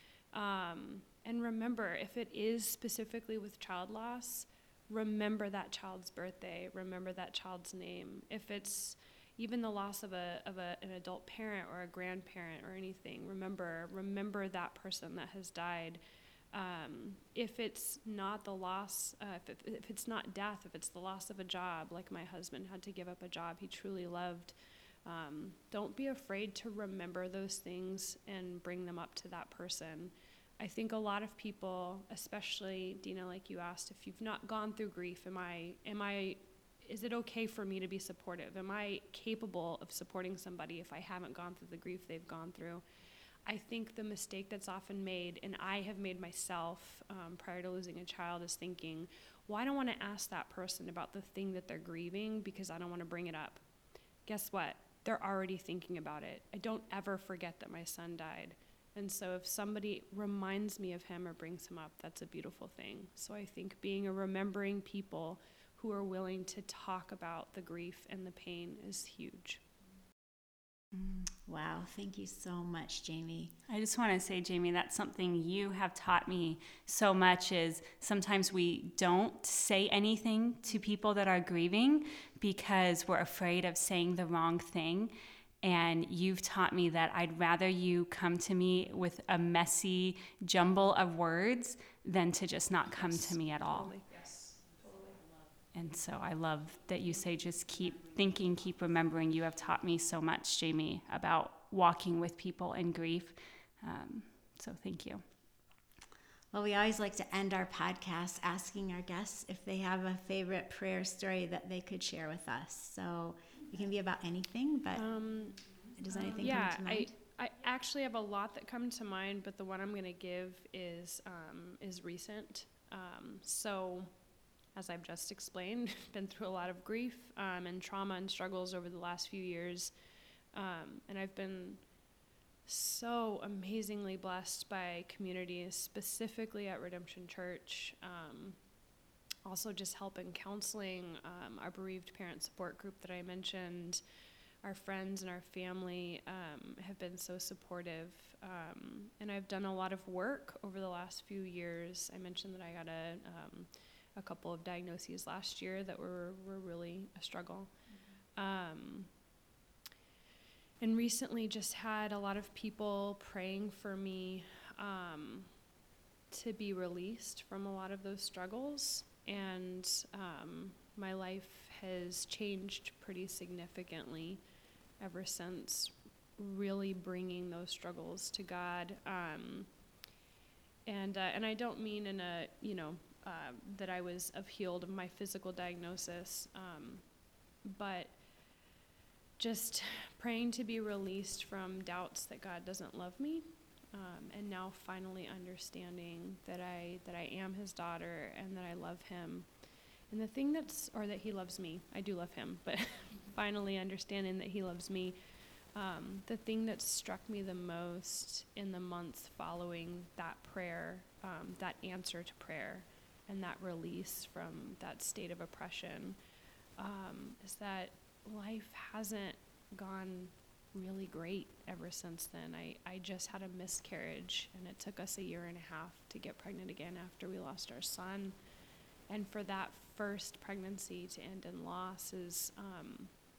um, and remember if it is specifically with child loss, remember that child's birthday, remember that child's name. If it's even the loss of a of a, an adult parent or a grandparent or anything, remember remember that person that has died um, if it's not the loss, uh, if, it, if it's not death, if it's the loss of a job, like my husband had to give up a job he truly loved, um, don't be afraid to remember those things and bring them up to that person. I think a lot of people, especially Dina, like you asked, if you've not gone through grief, am I, am I, is it okay for me to be supportive? Am I capable of supporting somebody if I haven't gone through the grief they've gone through? I think the mistake that's often made, and I have made myself um, prior to losing a child, is thinking, well, I don't want to ask that person about the thing that they're grieving because I don't want to bring it up. Guess what? They're already thinking about it. I don't ever forget that my son died. And so if somebody reminds me of him or brings him up, that's a beautiful thing. So I think being a remembering people who are willing to talk about the grief and the pain is huge. Mm, wow, thank you so much, Jamie. I just want to say, Jamie, that's something you have taught me so much is sometimes we don't say anything to people that are grieving because we're afraid of saying the wrong thing. And you've taught me that I'd rather you come to me with a messy jumble of words than to just not come yes, to me at all. Totally. And so I love that you say just keep thinking, keep remembering. You have taught me so much, Jamie, about walking with people in grief. Um, so thank you. Well, we always like to end our podcast asking our guests if they have a favorite prayer story that they could share with us. So it can be about anything, but um, does anything yeah, come to mind? I, I actually have a lot that come to mind, but the one I'm going to give is um, is recent. Um, so as I've just explained, been through a lot of grief um, and trauma and struggles over the last few years. Um, and I've been so amazingly blessed by communities, specifically at Redemption Church. Um, also, just help in counseling, um, our bereaved parent support group that I mentioned. our friends and our family um, have been so supportive. Um, and I've done a lot of work over the last few years. I mentioned that I got a, a couple of diagnoses last year that were, were really a struggle. Um, and recently just had a lot of people praying for me um, to be released from a lot of those struggles. And um, my life has changed pretty significantly ever since really bringing those struggles to God. Um, and uh, and I don't mean in a you know uh, that I was healed of my physical diagnosis, um, but just praying to be released from doubts that God doesn't love me, um, and now finally understanding that I that I am His daughter and that I love Him. And the thing that's, or that He loves me, I do love Him, but finally understanding that He loves me um, the thing that struck me the most in the months following that prayer, um, that answer to prayer, and that release from that state of oppression, um, is that life hasn't gone really great ever since then. I, I just had a miscarriage, and it took us a year and a half to get pregnant again after we lost our son. And for that first pregnancy to end in loss is um,